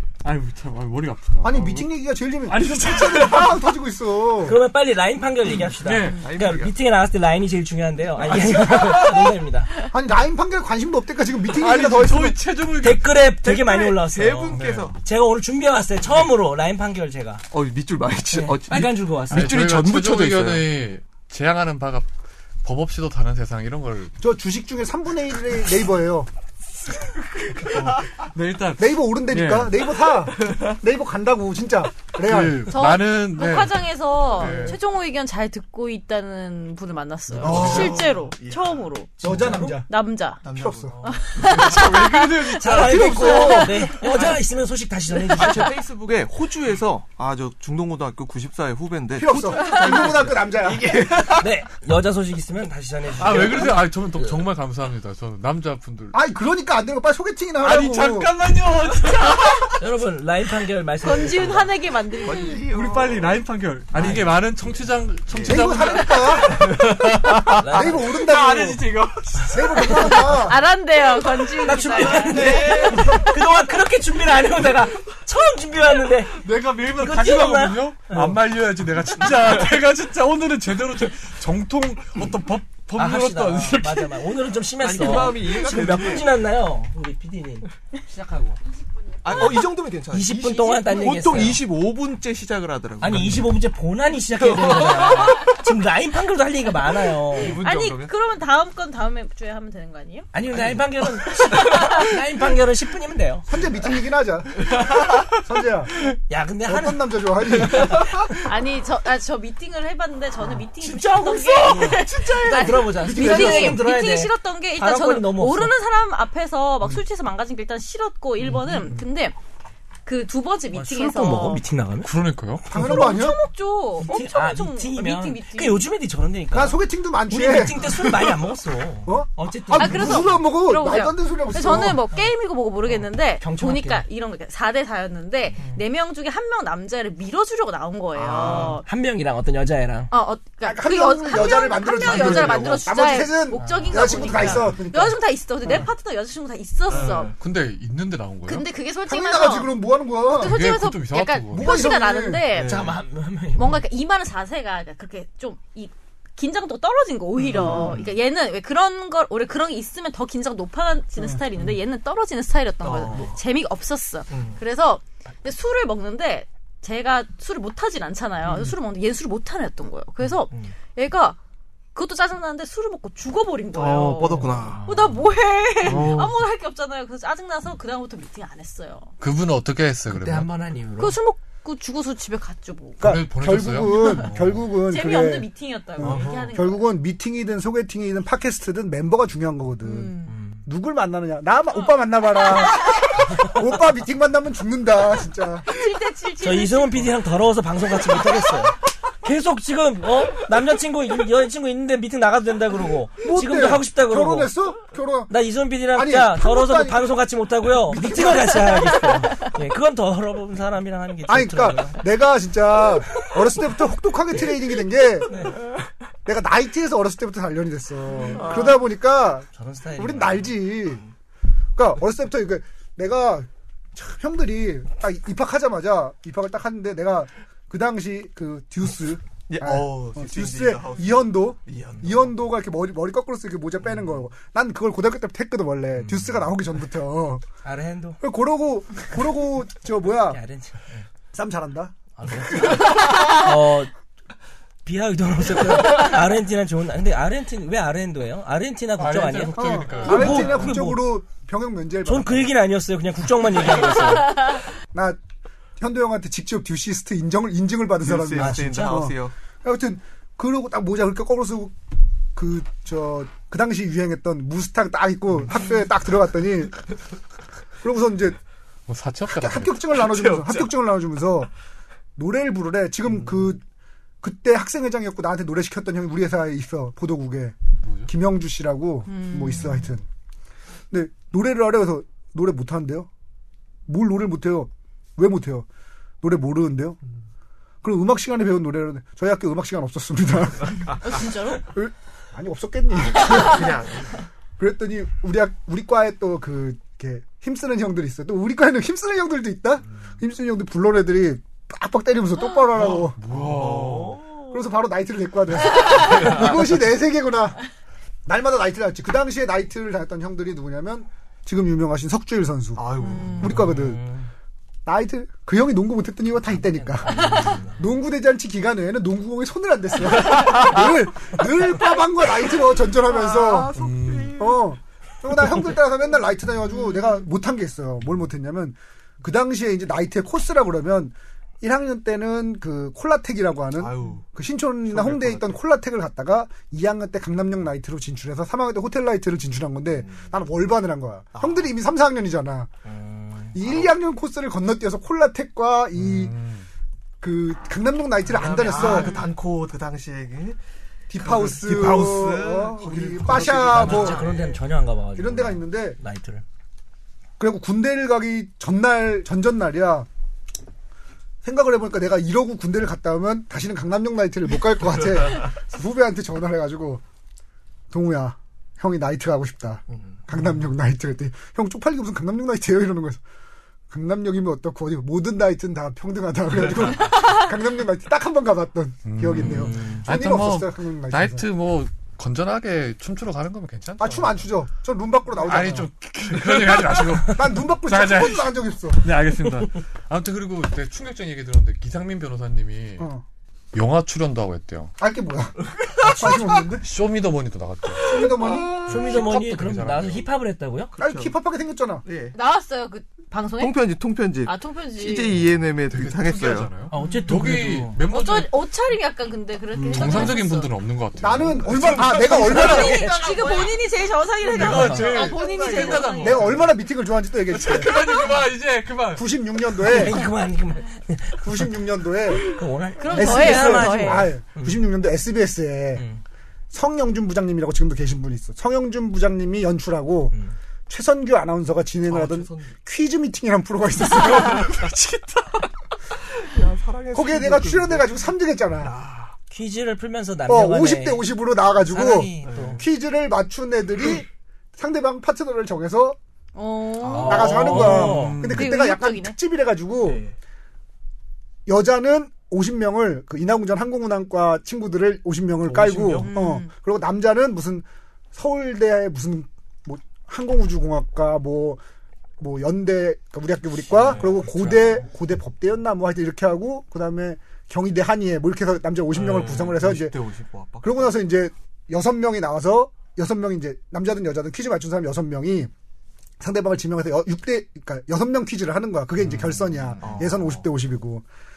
아유, 참, 아유, 머리가 아프다. 아니 미팅 얘기가 제일 재밌. 아니, 진짜. 빵 터지고 있어. 그러면 빨리 라인 판결 얘기합시다 네, 그러니까 미팅에 나갔을 때 라인이 제일 중요한데요 아니 아니 농담입니다 아니 라인 판결 관심도 없대까 지금 미팅 아니, 얘기가 더 있어. 저희 최종 의견. 댓글에 되게 많이 올라왔어요. 네. 세 분께서 제가 오늘 준비해왔어요. 처음으로 라인 판결 제가 어 밑줄 많이 치. 네, 어, 빨간 줄 그어왔어요. 밑줄이 저희가 전부 최종 쳐져 있어요. 의견의 제향하는 바가 법 없이도 다른 세상 이런 걸. 저 주식 중에 3분의 1의 네이버예요. 네, 일단. 네이버 오른다니까. 네이버 사. 네이버 간다고 진짜. 레알. 그, 저 많은. 네. 녹화장에서 네. 최종 의견 잘 듣고 있다는 분을 만났어요. 어. 실제로 예. 처음으로 여자 남자. 남자. 필요 없어. 아, 잘 알고 필요 있고 없어요. 네. 여자 있으면 소식 다시 전해주세요. 아, 제 페이스북에 호주에서 아 저 중동고등학교 94의 후배인데 필요 없어. 중고등학교 남자야. 네, 여자 소식 있으면 다시 전해주세요. 아, 왜 그러세요? 아, 저는 또 정말 감사합니다. 저는 남자분들. 아니 그러니까 안 되는 거 빨리 소개팅이나 하라고. 아니, 잠깐만요. 여러분 라인 판결 말씀해주세요. 권지훈 한에게 만들기. 우리 빨리 라인 판결. 아니 이게 많은 청취자 청취자 네이버 사라니까. 네이버 오른다고. 이거. 네이버 간다니까. 안 한대요, 권지훈 아. 나 기자. 준비했는데 그동안 그렇게 준비를 안 해고 내가 처음 준비해왔는데 내가 매일마다 이거 다짐하거든요. 안 말려야지 내가 진짜 내가 진짜 오늘은 제대로 제- 정통 어떤 법 아 법률 합시다. 어떤 이렇게 맞아, 맞아. 오늘은 좀 심했어. 아니, 그 마음이 이해가 지금 몇 분 지났나요, 우리 PD님? 시작하고 아니, 어, 이 정도면 괜찮아요. 20분 동안 딴 얘기 보통 했어요. 25분째 시작을 하더라고요. 그러니까. 아니 25분째 본안이 시작해야 되는 거잖아. 지금 라인 판결도 할 얘기가 많아요. 2분 아니 정도면? 그러면 다음 건 다음 주에 하면 되는 거 아니에요? 아니 라인 판결은 라인 판결은 10분이면 돼요. 선재 미팅이긴 하자. 선재야, 야 근데 하는 어떤 남자 좋아하니? 아니 저, 아, 저 미팅을 해봤는데 저는 미팅이 좀 아. 진짜 하고 있어. 일단 들어보자. 미팅이, 미팅 들어야 미팅이 돼. 싫었던 게 일단 발언권이 저는 너무 없어. 모르는 사람 앞에서 막 술 취해서 망가진 게 일단 싫었고 음, 1번은 근데 그 두 아, 번째 미팅에서 술도 먹어 미팅 나가면? 그러니까요. 당연한 거 아니야? 그러니까 죠 엄청 아, 엄청 미팅이면. 미팅 미팅. 그 요즘 애들이 저런 데니까. 난 소개팅도 많지. 우리 미팅 때 술 많이 안 먹었어. 어? 어쨌든 아, 아, 그래서- 무슨 안 먹어? 들어보세요. 말도 안 되는 소리 하고 근데 있어. 어, 저는 뭐 게임이고 뭐고 모르겠는데 경청할게요. 보니까 이런 거 4대 4였는데 음. 네 4명 중에 한 명 남자를 밀어주려고 나온 거예요. 한 명이랑 어떤 여자애랑 어, 어, 아. 한 그러니까 그 여- 명은 여자를 한 만들어주- 명 여자를 만들어주려고. 만들어 나머지 주자의 셋은 목적인가 여자친구도 다 보니까. 있어. 그러니까. 여자친구 다 있어. 근데 내 파트너 여자친구 다 있었어. 근데 있는데 나온 거예요? 근데 그게 솔직히 당연 말해서 나가지 그럼 뭐 하는 거야? 솔직히 그게 좀 말해서 이상하다, 약간 그거. 표시가 뭐가 이상해. 나는데 네. 잠깐만 한- 한 명이 뭔가 그러니까 이만한 자세가 그렇게 좀 이 긴장도 떨어진 거 오히려. 그러니까 얘는 왜 그런 걸 원래 그런 게 있으면 더 긴장 높아지는 스타일이 있는데 얘는 떨어지는 스타일이었던 거예요. 재미가 없었어. 그래서 근데 술을 먹는데 제가 술을 못 하진 않잖아요. 그래서 술을 먹는데 얘는 술을 못 하는 애였던 거예요. 그래서 얘가 그것도 짜증나는데 술을 먹고 죽어버린 거예요. 어, 뻗었구나. 어, 나 뭐해? 어. 아무것도 할 게 없잖아요. 그래서 짜증나서 그다음부터 미팅 안 했어요. 그분은 어떻게 했어요, 그때 그러면? 한 번 한 이후로 그 술 먹고 죽어서 집에 갔죠 뭐. 네, 그러니까 보내- 보내줬어요? 결국은 결국은 재미없는 그게 미팅이었다고 어. 얘기하는 거. 결국은 미팅이든 소개팅이든 팟캐스트든 멤버가 중요한 거거든. 음. 누굴 만나느냐? 나 마- 오빠 만나봐라. 오빠 미팅 만나면 죽는다 진짜. 7대 7, 7대 저 이승훈 PD랑 더러워서 방송 같이 못하겠어요. 계속 지금 어 남자친구 이- 여자친구 있는데 미팅 나가도 된다 그러고 뭐 지금도 어때? 하고 싶다 그러고 결혼했어? 결혼. 나 이승훈 PD랑 아니, 자 한 더러워서 번도 그 아니- 방송 같이 못하고요 미팅을 같이 하겠어요. 예, 그건 더러운 사람이랑 하는 게 그러니까 아니 좋더라고요. 그러니까 내가 진짜 어렸을 때부터 혹독하게 트레이닝이 된 게 네. 내가 나이트에서 어렸을 때부터 단련이 됐어. 아. 그러다 보니까 저런 스타일. 우린 날지. 그러니까 어렸을 때부터 이게 내가 참 형들이 딱 입학하자마자 입학을 딱 하는데 내가 그 당시 그 듀스 예, 아, 어, 어, 뉴스에 듀스의 이현도 이현. 이현도가 이렇게 머리 머리 거꾸로 쓰 이렇게 모자 빼는 거. 난 그걸 고등학교 때부터 했거든 원래 듀스가 나오기 전부터. 아르헨도. 그러고그러고저 야, 뭐야 아르헨티나. 쌈 잘한다. 아, 그래요? 어 비하 의도는 없었고요. 아르헨티나 좋은. 근데 아르헨티나 왜 아르헨도예요? 아르헨티나 국적 아니에요? 어, 걱정이니까요. 뭐, 아르헨티나 그게 국적으로 병역 면제를 전 받았다. 그 얘기는 아니었어요. 그냥 국적만 얘기한 거였어요. 나 현도 형한테 직접 듀시스트 인정을 인증을 받은 뉴스에 아, 사람이야. 뉴스에 어. 나오세요. 아무튼 그러고 딱 모자 그렇게 꺼로 쓰고 그 저 그 당시 유행했던 무스탕 딱 입고 학교에 딱 들어갔더니 그러고서 이제 뭐 사채업자 아, 같은 거. 합격증을 나눠주면서 합격증을 나눠주면서 노래를 부르래. 지금 그 그때 학생회장이었고 나한테 노래 시켰던 형이 우리 회사에 있어 보도국에 뭐죠? 김영주 씨라고 뭐 있어 하여튼. 근데 노래를 하래 그래서 노래 못하는데요. 뭘 노래를 못해요? 왜 못해요? 노래 모르는데요. 그럼 음악 시간에 배운 노래를 저희 학교 음악 시간 없었습니다. 아, 진짜로? 을- 아니 어? 없었겠니? 그냥 그랬더니 우리 학 우리 과에 또 그 이렇게 힘쓰는 형들이 있어. 또 우리 과에는 힘쓰는 형들도 있다. 힘쓰는 형들 불러온 애들이 빡빡 때리면서 똑바로 하라고. 그래서 바로 나이트를 데리고 와대. 이것이 내 세계구나. 날마다 나이트를 했지. 그 당시에 나이트를 다녔던 형들이 누구냐면 지금 유명하신 석주일 선수. 아유. 우리 과거든. 나이트 그 형이 농구 못했던 이유가 다 있다니까. 음. 농구 대잔치 기간 외에는 농구공에 손을 안 댔어. 늘늘 빠방과 라이트로 뭐 전전하면서. 어. 그리고 나 형들 따라서 맨날 라이트 다녀가지고 내가 못한 게 있어요. 뭘 못했냐면 그 당시에 이제 나이트의 코스라 그러면 1학년 때는 그 콜라텍이라고 하는 아유. 그 신촌이나 콜라텍, 홍대에 있던 콜라텍을 갔다가 2학년 때 강남역 나이트로 진출해서 3학년 때 호텔 나이트를 진출한 건데 나는 월반을 한 거야. 형들이 이미 3, 4학년이잖아. 이 1, 2학년 코스를 건너뛰어서 콜라텍과 이, 그, 강남동 나이트를 안 다녔어. 아, 그 단코 그 당시에 그 딥하우스, 그 딥하우스, 어, 거기를 거기 빠샤, 뭐, 진짜 아, 그런 데는 전혀 안 가봐가지고. 이런 데가 있는데, 나이트를. 그리고 군대를 가기 전날, 전전날이야. 생각을 해보니까 내가 이러고 군대를 갔다 오면 다시는 강남역 나이트를 못 갈 것 같아. 후배한테 전화를 해가지고, 동우야, 형이 나이트 가고 싶다. 강남역 나이트 그랬더니, 형 쪽팔리게 무슨 강남역 나이트예요? 이러는 거야. 강남역이면 어떻고 어디 모든 나이트는 다 평등하다 그래가지고 강남역 나이트 딱 한 번 가봤던 기억이 있네요. 음. 하여튼 손님 뭐 없었어요 강남 나이트. 나이트 뭐 건전하게 춤추러 가는 거면 괜찮죠. 그 아, 춤 안 추죠? 저 룸 밖으로 나오잖아요. 아니 좀 그런 얘기 하지 마시고. 난눈 밖으로 자, 진짜 자. 한 번도 나간 적이 없어. 네 알겠습니다. 아무튼 그리고 되게 충격적인 얘기 들었는데 기상민 변호사님이 어. 영화 출연도 하고 했대요. 알게 뭐야. 아, 관심 없는데? 쇼미더머니도 나갔대요. 쇼미더머니? 쇼미더머니 힙합도 그럼 되게 나와서 잘하네요. 힙합을 했다고요? 아니, 힙합하게 생겼잖아. 예. 나왔어요 그 방송에. 통편집, 통편집. 아 통편지. CJ ENM에 네, E 되게 상했어요. 특이하잖아요. 아, 어쨌든 여기 그래도. 멤버 어쩌 중 옷차림이 약간 근데 그렇게 음. 정상적인 해가지고 분들은 없는 것 같아요. 나는 그렇죠. 얼마나, 아, 내가 얼마나, 했었어. 본인이- 지금 본인이 제일 정상이라 생각하고. 제일 아, 본인이 제일 생각한 정상이. 내가 얼마나 미팅을 좋아하는지 또 얘기해줄게. 그만 그만 이제 그만. 96년도에, 아니, 그만 그만. 96년도에, 그 오늘 그럼 더해, SBS, 그럼 더해. 아, 96년도 SBS에 음. 성영준 부장님이라고 지금도 계신 분이 있어. 성영준 부장님이 연출하고, 음. 최선규 아나운서가 진행을 하던 퀴즈 미팅이라는 프로가 있었어요. 야, 사랑해. 거기에 내가 출연해가지고 3등 했잖아. 퀴즈를 풀면서 어, 남녀간의 50대 50으로 나와가지고 사랑이 또. 퀴즈를 맞춘 애들이 상대방 파트너를 정해서 어. 아. 나가서 하는 거야. 음. 근데 되게 그때가 약간 의욕적이네. 특집이래가지고 여자는 50명을 그 인하공전 항공운항과 친구들을 50명을 깔고 50 어, 그리고 남자는 무슨 서울대 무슨 뭐 항공우주공학과 뭐 뭐 연대 그러니까 우리 학교 우리과 그리고 고대 고대 법대였나 뭐 하여튼 이렇게 하고 그다음에 경희대 한의회 뭐 이렇게 해서 남자 50명을 구성을 해서 이제 50대 50 뭐, 압박. 그러고 나서 이제 여섯 명이 나와서 여섯 명이 이제 남자든 여자든 퀴즈 맞춘 사람 여섯 명이 상대방을 지명해서 여, 6대 그러니까 여섯 명 퀴즈를 하는 거야. 그게 이제 결선이야. 예선 50대 50이고.